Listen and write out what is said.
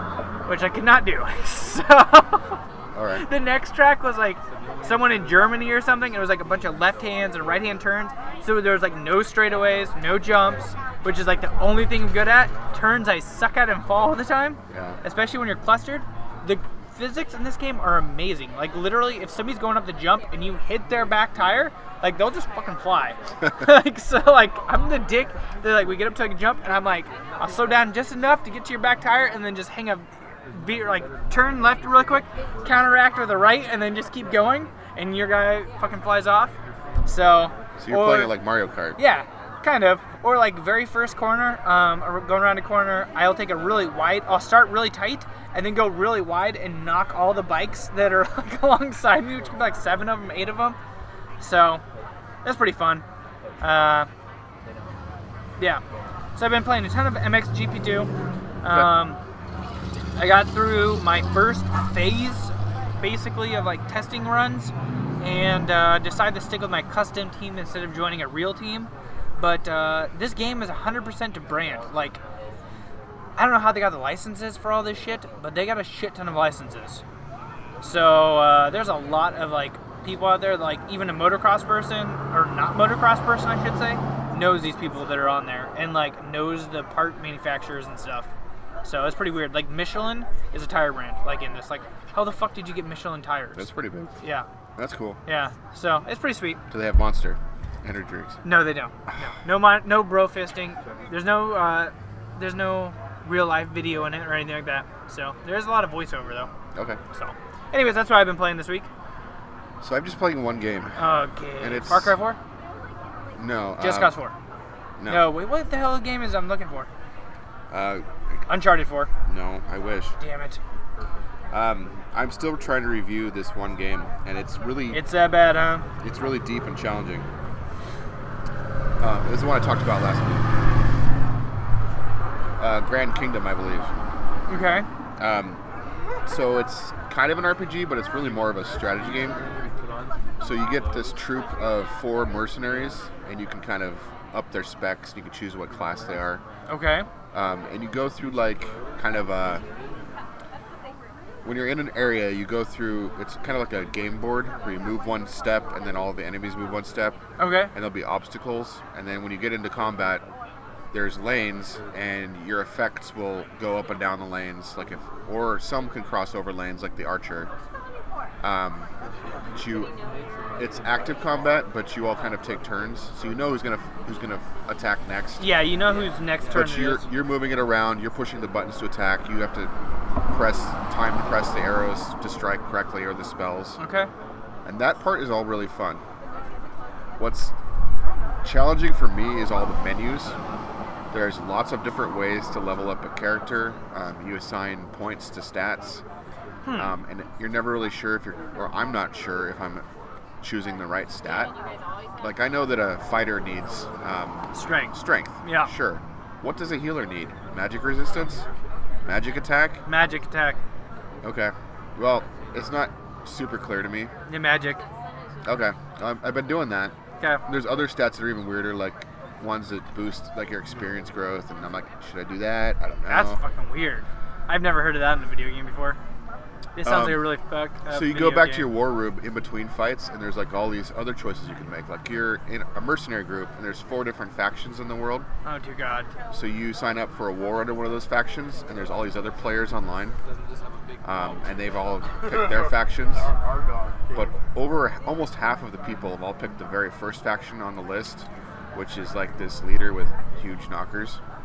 which I could not do. so All right. the next track was like someone in Germany or something. It was like a bunch of left hands and right hand turns. So there was like no straightaways, no jumps, which is like the only thing I'm good at. Turns I suck at and fall all the time. Yeah. Especially when you're clustered. The physics in this game are amazing. Like literally, if somebody's going up the jump and you hit their back tire, like they'll just fucking fly. like so, like I'm the dick. They're like, we get up to like a jump, and I'm like, I'll slow down just enough to get to your back tire, and then just hang a be like turn left really quick, counteract with the right, and then just keep going, and your guy fucking flies off. So, So you're or- playing it like Mario Kart. yeah, kind of. Or like very first corner, um, or going around a corner, I'll take a really wide. I'll start really tight and then go really wide and knock all the bikes that are like alongside me, which could be like seven of them, eight of them. So that's pretty fun. Uh, yeah. So I've been playing a ton of MXGP2. Um, I got through my first phase, basically, of like testing runs, and uh, decided to stick with my custom team instead of joining a real team. But uh, this game is 100% to brand. Like, I don't know how they got the licenses for all this shit, but they got a shit ton of licenses. So uh, there's a lot of like people out there, like even a motocross person or not motocross person, I should say, knows these people that are on there and like knows the part manufacturers and stuff. So it's pretty weird. Like Michelin is a tire brand, like in this. Like, how the fuck did you get Michelin tires? That's pretty big. yeah, That's cool. yeah. So it's pretty sweet. Do they have Monster energy drinks? No, they don't. No, no, mon- no bro fisting. There's no, uh, there's no real life video in it or anything like that. So there is a lot of voiceover though. Okay. So, anyways, that's what I've been playing this week. So I'm just playing one game. Okay. And it's- Far Cry 4? No. Just uh, Cause 4. No. No, wait, what the hell game is I'm looking for? Uh, Uncharted 4. no. I wish. Damn it. Um, I'm still trying to review this one game, and it's really It's that bad, huh? it's really deep and challenging. Uh, this is one I talked about last week. Uh, Grand Kingdom, I believe. Okay. Um, so it's kind of an RPG, but it's really more of a strategy game. So you get this troop of four mercenaries, and you can kind of up their specs. You can choose what class they are, Okay. um, and you go through like kind of a. When you're in an area, you go through. It's kind of like a game board where you move one step, and then all the enemies move one step, Okay. and there'll be obstacles. And then when you get into combat, there's lanes, and your effects will go up and down the lanes. Like if, or some can cross over lanes, like the archer. Um, but you, it's active combat, but you all kind of take turns, so you know who's gonna who's gonna attack next. Yeah, you know whose next turn But it you're is. you're moving it around. You're pushing the buttons to attack. You have to press time to press the arrows to strike correctly or the spells Okay. and that part is all really fun. What's challenging for me is all the menus. There's lots of different ways to level up a character. Um, you assign points to stats, um, and you're never really sure if you're, or I'm not sure if I'm choosing the right stat. Like I know that a fighter needs um, Strength. strength. Yeah. Sure. What does a healer need? Magic resistance, magic attack. Magic attack. Okay. Well, it's not super clear to me. The magic. Okay, um, I've been doing that. Okay. There's other stats that are even weirder, like ones that boost like your experience growth, and I'm like, should I do that? I don't know. That's fucking weird. I've never heard of that in a video game before. This sounds Um, like a really fucked up so you go video back to game. your war room in between fights, and there's like all these other choices you can make. Like you're in a mercenary group, and there's four different factions in the world. Oh dear God. So you sign up for a war under one of those factions, and there's all these other players online, um, and they've all picked their factions. But over almost half of the people have all picked the very first faction on the list, which is like this leader with huge knockers,